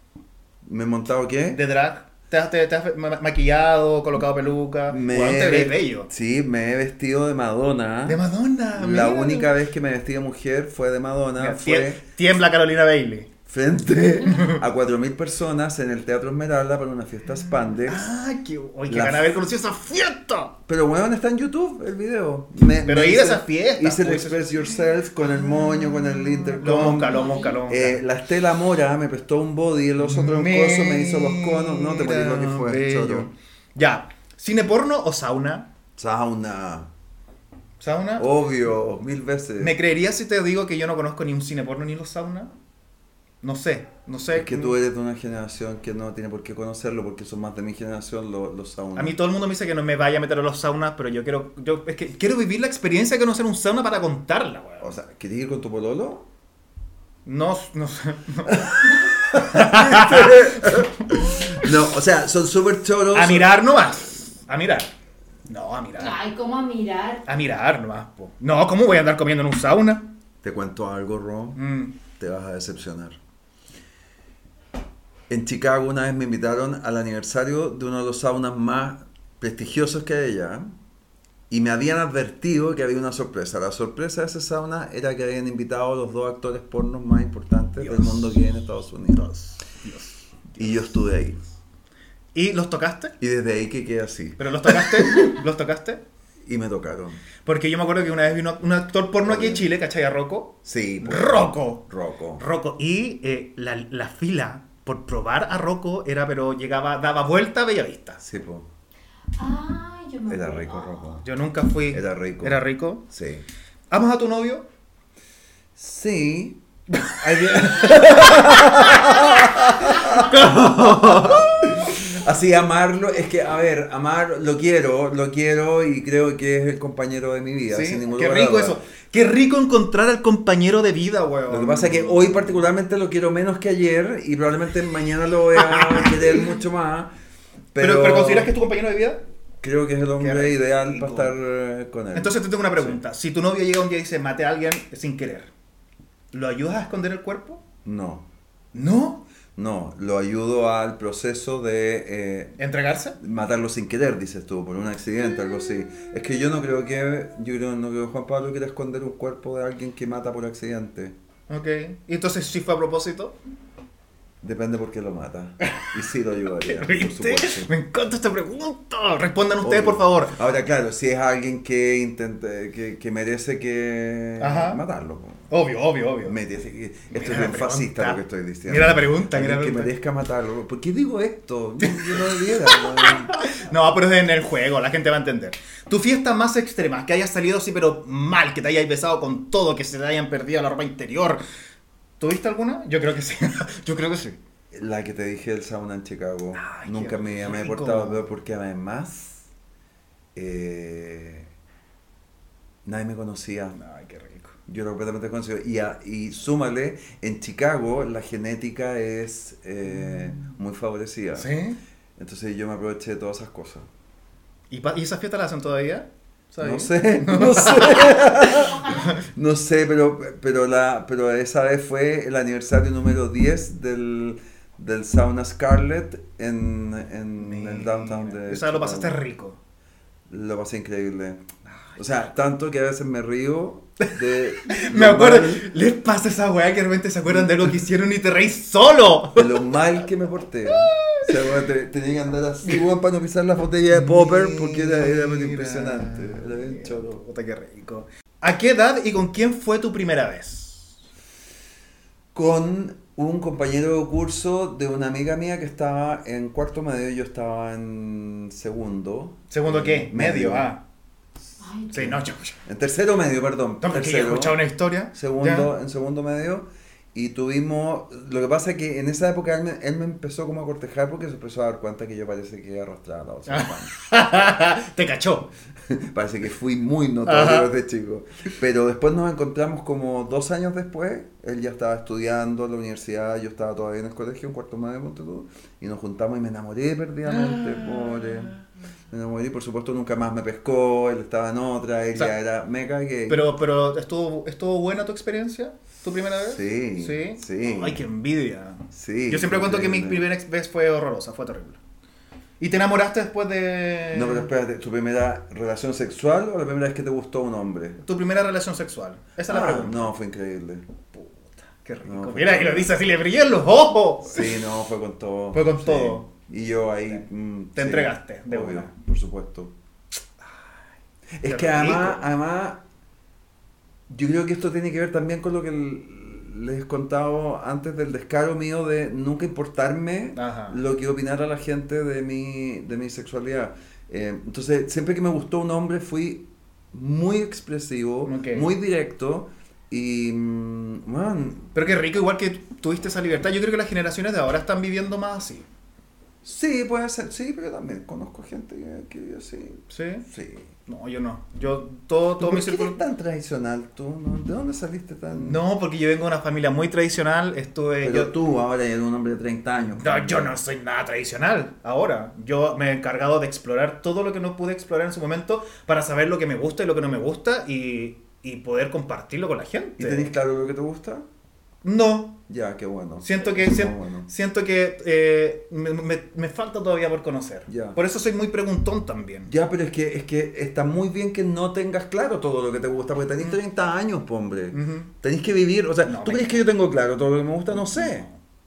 ¿Me he montado qué? ¿De drag? ¿Te has, te- te has ma- maquillado, colocado peluca? me Weón, te he ves ve- bello. Sí, me he vestido de Madonna. De Madonna. La míralo. única vez que me vestí de mujer fue de Madonna. Mira, fue tie- Tiembla Carolina Bailey. frente a 4.000 personas en el Teatro Esmeralda para una fiesta spandex. Ah, qué. Oye, que La- van a haber conocido esa fiesta. Pero bueno, está en YouTube el video. Me- Pero me ir a hice- esas fiestas, Hice el pues. Express Yourself con el moño, con el intercom. Lo mosca, lo mosca, lo mosca. Eh, la Estela Mora me prestó un body, el oso troncoso me hizo los conos, no te morí lo que fue, Bello. choro. Ya, ¿cine porno o sauna? Sauna, ¿Sauna? Oh, obvio, mil veces. ¿Me creerías si te digo que yo no conozco ni un cine porno ni los sauna? No sé, no sé. Es que tú eres de una generación que no tiene por qué conocerlo porque son más de mi generación lo- los sauna. A mí todo el mundo me dice que no me vaya a meter a los saunas, pero yo quiero, yo es que quiero vivir la experiencia de conocer un sauna para contarla, weón. O sea, ¿querés ir con tu pololo? no, no sé. No, o sea, son súper choros. A mirar nomás. A mirar. No, a mirar. Ay, cómo a mirar. A mirar nomás, po. No, ¿cómo voy a andar comiendo en un sauna? Te cuento algo, Ron. Mm. te vas a decepcionar. En Chicago una vez me invitaron al aniversario de uno de los saunas más prestigiosos que hay allá y me habían advertido que había una sorpresa. La sorpresa de ese sauna era que habían invitado a los dos actores pornos más importantes Dios. del mundo que hay en Estados Unidos. Y yo estuve ahí. ¿Y los tocaste? Y desde ahí que quedé así. ¿Pero los tocaste? ¿Los tocaste? Y me tocaron. Porque yo me acuerdo que una vez vino un actor porno aquí en Chile, ¿cachai? A Rocco. Sí. pues, ¡Rocco! Rocco. Rocco. Y eh, la, la fila por probar a Rocco era, pero llegaba, daba vuelta a Bellavista. Sí, po. Ay, yo me Era acuerdo. rico, Rocco. Yo nunca fui. Era rico. Era rico. Sí. ¿Amas a tu novio? Sí. Así amarlo, es que, a ver, amar, lo quiero, lo quiero y creo que es el compañero de mi vida, Sí. sin ningún Qué lugar a rico dudas. eso. Qué rico encontrar al compañero de vida, weón. Lo que pasa es que hoy particularmente lo quiero menos que ayer y probablemente mañana lo voy a querer mucho más. Pero, Pero, pero, consideras que es tu compañero de vida? Creo que es el hombre Qué ideal rico. para estar eh, con él. Entonces te tengo una pregunta. Si tu novio llega un día y dice, mate a alguien sin querer, ¿lo ayudas a esconder el cuerpo? No, No. no, lo ayudo al proceso de... eh, ¿Entregarse? matarlo sin querer, dices tú, por un accidente, algo así. Es que yo no creo que, yo creo- no creo que Juan Pablo quiera esconder un cuerpo de alguien que mata por accidente. Ok. ¿Y entonces si fue a propósito? Depende por qué lo mata. Y sí lo ayudaría, por ¿Viste? supuesto. Me encanta esta pregunta. Respondan ustedes, Obvio. por favor. Ahora, claro, si es alguien que intente, que, que merece que Ajá. matarlo. po. Obvio, obvio, obvio. Merece que- esto Mira es la bien pregunta. fascista lo que estoy diciendo. Mira la pregunta, mira la Alguien Que pregunta. merezca matarlo. ¿Por qué digo esto? Yo, yo no debiera. weón. No, pero es en el juego, la gente va a entender. Tu fiesta más extrema, que hayas salido así, pero mal, que te hayas besado con todo, que se te hayan perdido la ropa interior. ¿Tuviste alguna? Yo creo que sí. Yo creo que sí. La que te dije del sauna en Chicago. Ay, Nunca qué me, me he rico. portado peor porque además eh, nadie me conocía. Ay, qué rico. Yo era completamente conocido. Y, a- y súmale, en Chicago la genética es eh, muy favorecida. Mm. ¿Sí? Entonces yo me aproveché de todas esas cosas. ¿Y, pa- y esas fiestas las hacen todavía? ¿Sabes? No sé, no sé. no sé, pero, pero, la, pero esa vez fue el aniversario número 10 del, del sauna Scarlet en, en el downtown de. O sea, lo pasaste Chicago. rico. Lo pasé increíble. O sea, tanto que a veces me río de. Me lo acuerdo, mal- les pasa esa weá que de repente se acuerdan de lo que hicieron y te reís solo. de lo mal que me porté. O sea, bueno, te- tenía que andar así, weón, para no pisar las botellas de popper porque era, era medio Mira, impresionante. Era bien mira, choro. puta, qué rico. ¿A qué edad y con quién fue tu primera vez? Con un compañero de curso de una amiga mía que estaba en cuarto medio, yo estaba en segundo. ¿Segundo qué? Medio, ah. Ay, Sí, no, yo. yo- En tercero medio, perdón. No, porque yo he tercero. escuchado una historia. segundo, en segundo medio. Y tuvimos, lo que pasa es que en esa época él me, él me empezó como a cortejar porque se empezó a dar cuenta que yo parece que arrastraba la Ah. otra ya. te cachó. Parece que fui muy Ajá. notorio desde chico. Pero después nos encontramos como dos años después. Él ya estaba estudiando en la universidad, yo estaba todavía en el colegio, en cuarto más de Monte Tú, Y nos juntamos y me enamoré perdidamente, Ah. pobre. Me enamoré y por supuesto nunca más me pescó, él estaba en otra, él O sea, ya era mega gay. Pero, pero ¿estuvo, ¿estuvo buena tu experiencia? ¿Tu primera vez? Sí, Sí. sí. Ay, qué envidia. Sí, Yo siempre cuento que mi increíble. primera ex- vez fue horrorosa, fue terrible. ¿Y te enamoraste después de No, pero espérate, ¿tu primera relación sexual o la primera vez que te gustó un hombre? tu primera relación sexual? Esa es la Ah, pregunta. No, fue increíble. Qué rico. No. Mira, y lo dice así, le brillan los ojos. Sí, no, fue con todo. Fue con Sí. todo. Y yo ahí. mm, Te entregaste, de una. Por supuesto. qué Es que además, rico. además, yo creo que esto tiene que ver también con lo que l- les he contado antes del descaro mío de nunca importarme Ajá. lo que opinara la gente de mi, de mi sexualidad. Eh, entonces, siempre que me gustó un hombre, fui muy expresivo, Ok. muy directo y. mm, man, Pero qué rico, igual que tuviste esa libertad. Yo creo que las generaciones de ahora están viviendo más así. Sí, puede ser, sí, pero yo también conozco gente que, que yo sí. ¿Sí? Sí. No, yo no. Yo todo, todo ¿Por mi qué círculo. eres tan tradicional tú? no? ¿De dónde saliste tan.? No, porque yo vengo de una familia muy tradicional. Estuve. pero yo, tú ahora eres un hombre de 30 años. No, yo no soy nada tradicional ahora. Yo me he encargado de explorar todo lo que no pude explorar en su momento para saber lo que me gusta y lo que no me gusta y, y poder compartirlo con la ¿Y gente. tenés claro lo que te gusta? No, Ya, qué bueno. siento que, Qué sien- bueno. siento que eh, me, me- me falta todavía por conocer. Ya. Por eso soy muy preguntón también. Ya, pero es que, es que está muy bien que no tengas claro todo lo que te gusta, porque tenés 30 años, po, hombre. Ujú. Tenés que vivir, o sea, Mm. No, ¿tú me- crees que yo tengo claro todo lo que me gusta? No sé.